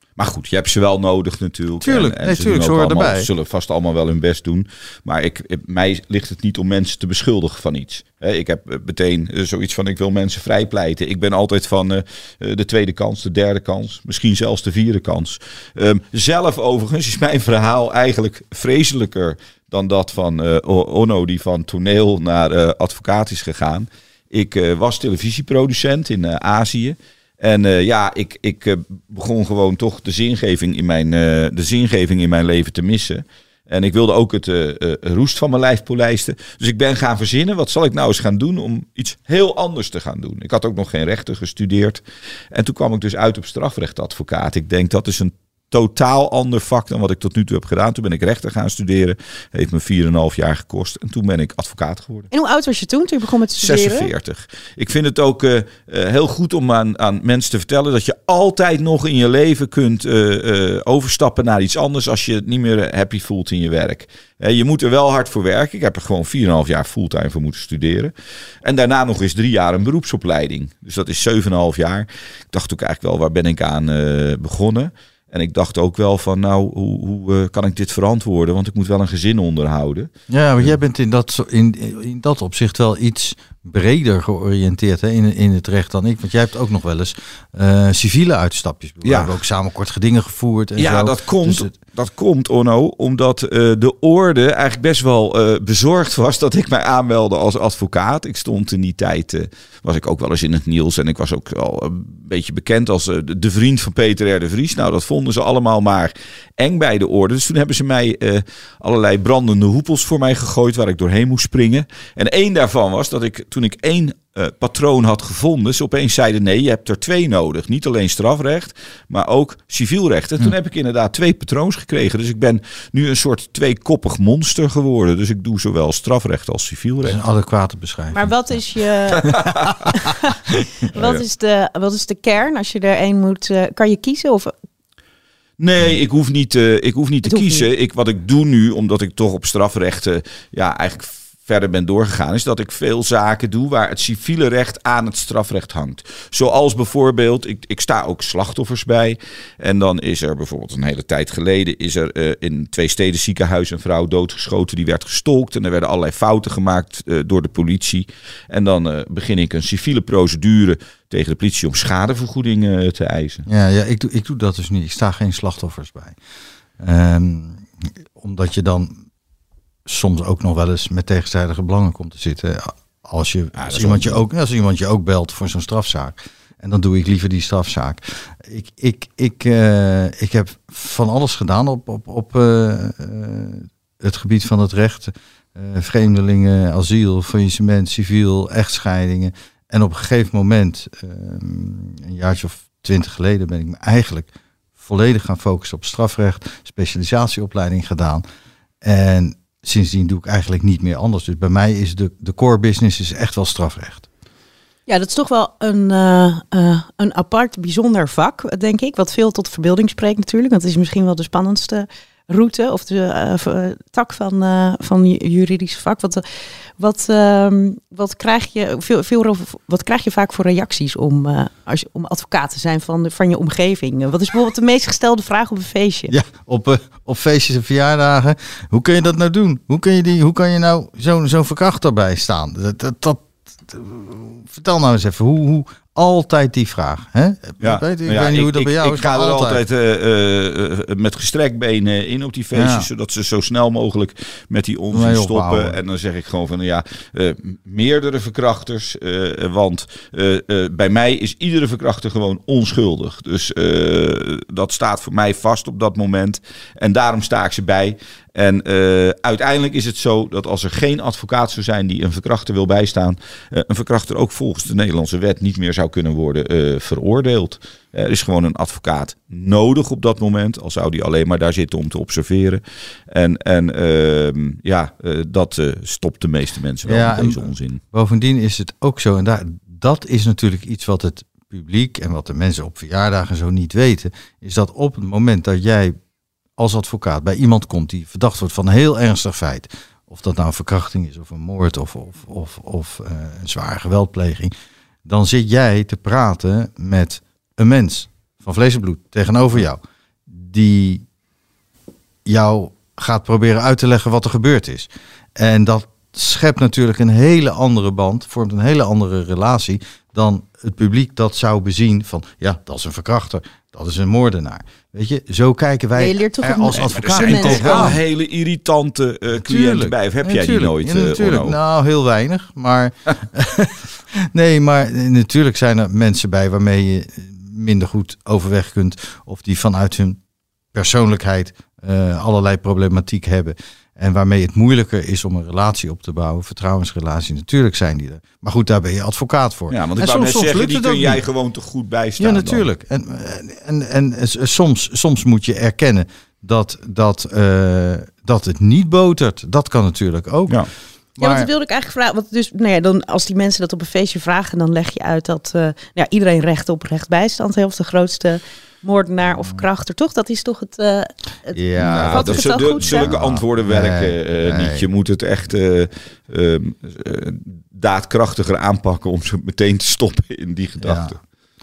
Maar goed, je hebt ze wel nodig natuurlijk. Tuurlijk, nee, ze tuurlijk, ze erbij. zullen vast allemaal wel hun best doen. Maar ik, mij ligt het niet om mensen te beschuldigen van iets. Ik heb eh, meteen eh, zoiets van, ik wil mensen vrijpleiten. Ik ben altijd van eh, de tweede kans, de derde kans, misschien zelfs de vierde kans. Ehm, zelf overigens is mijn verhaal eigenlijk vreselijker dan dat van O- Onno, die van toneel naar eh, advocaat is gegaan. Ik eh, was televisieproducent in eh, Azië. En eh, ja, ik, ik begon gewoon toch de zingeving, in mijn, de zingeving in mijn leven te missen. En ik wilde ook het roest van mijn lijf polijsten. Dus ik ben gaan verzinnen, wat zal ik nou eens gaan doen om iets heel anders te gaan doen. Ik had ook nog geen rechten gestudeerd. En toen kwam ik dus uit op strafrechtadvocaat. Ik denk dat is een totaal ander vak dan wat ik tot nu toe heb gedaan. Toen ben ik rechter gaan studeren. Heeft me 4,5 jaar gekost. En toen ben ik advocaat geworden. En hoe oud was je toen, toen je begon met studeren? 46. Ik vind het ook eh, eh, heel goed om aan, aan mensen te vertellen dat je altijd nog in je leven kunt eh, overstappen naar iets anders als je het niet meer happy voelt in je werk. Je moet er wel hard voor werken. Ik heb er gewoon 4,5 jaar fulltime voor moeten studeren. En daarna nog eens drie jaar een beroepsopleiding. Dus dat is 7,5 jaar. Ik dacht ook eigenlijk wel, waar ben ik aan begonnen? En ik dacht ook wel van, nou, hoe, hoe eh, kan ik dit verantwoorden? Want ik moet wel een gezin onderhouden. Ja, maar jij bent in dat, in, in dat opzicht wel iets breder georiënteerd hè, in, in het recht dan ik. Want jij hebt ook nog wel eens eh, civiele uitstapjes. We Ja. hebben ook samen kort gedingen gevoerd. En Ja, zo. dat komt, Dus het- dat komt, Onno, omdat eh, de orde eigenlijk best wel eh, bezorgd was dat ik mij aanmeldde als advocaat. Ik stond in die tijd, was ik ook wel eens in het nieuws en ik was ook al een beetje bekend als de, vriend van Peter R. de Vries. Nou, dat vonden ze allemaal maar eng bij de orde. Dus toen hebben ze mij allerlei brandende hoepels voor mij gegooid waar ik doorheen moest springen. En één daarvan was dat ik, toen ik één eh, patroon had gevonden, ze opeens zeiden nee, je hebt er twee nodig. Niet alleen strafrecht, maar ook civielrecht. En toen heb ik inderdaad twee patroons gekregen. Dus ik ben nu een soort tweekoppig monster geworden. Dus ik doe zowel strafrecht als dat is civielrecht. een adequate beschrijving. Maar wat is je. wat, is de, wat is de kern als je er één moet. eh, kan je kiezen? Of Nee, ik hoef niet, eh, ik hoef niet te Het kiezen. Ik, wat ik doe nu, omdat ik toch op strafrechten ja, eigenlijk verder ben doorgegaan, is dat ik veel zaken doe waar het civiele recht aan het strafrecht hangt. Zoals bijvoorbeeld, ik, ik sta ook slachtoffers bij. En dan is er bijvoorbeeld een hele tijd geleden, is er eh, in twee steden ziekenhuis een vrouw doodgeschoten. Die werd gestolkt en er werden allerlei fouten gemaakt eh, door de politie. En dan eh, begin ik een civiele procedure tegen de politie om schadevergoeding te eisen. Ja, ja ik, doe, ik doe dat dus niet. Ik sta geen slachtoffers bij. Ehm, omdat je dan soms ook nog wel eens met tegenstrijdige belangen komt te zitten. Als, je, als, iemand je ook- als iemand je ook belt voor zo'n strafzaak. En dan doe ik liever die strafzaak. Ik, ik, ik, eh, ik heb van alles gedaan op, op, op eh, eh, het gebied van het recht. Vreemdelingen, asiel, faillissement, civiel, echtscheidingen. En op een gegeven moment, ehm, een jaartje of twintig geleden, ben ik me eigenlijk volledig gaan focussen op strafrecht, specialisatieopleiding gedaan. En sindsdien doe ik eigenlijk niet meer anders. Dus bij mij is de, de core business is echt wel strafrecht. Ja, dat is toch wel een, eh, eh, een apart, bijzonder vak, denk ik. Wat veel tot verbeelding spreekt natuurlijk. Want het is misschien wel de spannendste route of de eh, eh, tak van, eh van ju- juridisch vak. Wat, wat, ehm, wat, krijg je, veel, veel, wat krijg je vaak voor reacties om, als je, om advocaat te zijn van, van je omgeving? Wat is bijvoorbeeld de meest gestelde vraag op een feestje? Ja, op, op feestjes en verjaardagen. Hoe kun je dat nou doen? Hoe, kun je, die, hoe kan je nou zo'n zo'n verkrachter bij staan? Dat, dat, dat, vertel nou eens even, hoe, hoe altijd die vraag. Hè? Ja, ik weet, ik ja, weet niet hoe dat ik, bij jou ik is. ga maar er altijd eh, eh, eh, met gestrekt benen in op die feestjes, Ja. zodat ze zo snel mogelijk met die onzin stoppen. En dan zeg ik gewoon van ja, eh, meerdere verkrachters, want bij mij is iedere verkrachter gewoon onschuldig. Dus dat staat voor mij vast op dat moment. En daarom sta ik ze bij. En eh, uiteindelijk is het zo dat als er geen advocaat zou zijn die een verkrachter wil bijstaan, eh, een verkrachter ook volgens de Nederlandse wet niet meer zou kunnen worden eh, veroordeeld. Er is gewoon een advocaat nodig op dat moment, al zou die alleen maar daar zitten om te observeren. En, en ehm, ja, dat stopt de meeste mensen wel Ja, met deze onzin. Bovendien is het ook zo, en daar, dat is natuurlijk iets wat het publiek en wat de mensen op verjaardagen zo niet weten, is dat op het moment dat jij als advocaat. Bij iemand komt die verdacht wordt van een heel ernstig feit, of dat nou een verkrachting is of een moord of, of, of, of eh, een zware geweldpleging, dan zit jij te praten met een mens van vlees en bloed tegenover jou, die jou gaat proberen uit te leggen wat er gebeurd is. En dat schept natuurlijk een hele andere band, vormt een hele andere relatie dan het publiek dat zou bezien van ja, dat is een verkrachter, dat is een moordenaar. Weet je, zo kijken wij je leert toch er een- als Nee, Maar er advocaat zijn toch wel hele irritante eh, cliënten bij. Of heb jij die nooit, Ja, eh, natuurlijk. Nou, heel weinig. Maar nee, maar natuurlijk zijn er mensen bij waarmee je minder goed overweg kunt. Of die vanuit hun persoonlijkheid eh, allerlei problematiek hebben. En waarmee het moeilijker is om een relatie op te bouwen. Vertrouwensrelatie, natuurlijk zijn die er. Maar goed, daar ben je advocaat voor. Ja, want ik En wou soms- net soms zeggen, die kun jij niet. gewoon te goed bijstaan. Ja, dan. natuurlijk. En, en, en, soms, soms moet je erkennen dat, dat, eh, dat het niet botert. Dat kan natuurlijk ook. Ja. Ja, want dat wilde ik eigenlijk vragen. Want dus, nou ja, dan, als die mensen dat op een feestje vragen, dan leg je uit dat eh, nou ja, iedereen recht op rechtsbijstand heeft. De grootste moordenaar of krachter, toch? Dat is toch het. eh, het Ja, dat het zul- wel de- goed zulke antwoorden Nee, werken eh, nee. niet. Je moet het echt eh, ehm, eh, daadkrachtiger aanpakken om ze meteen te stoppen in die gedachte.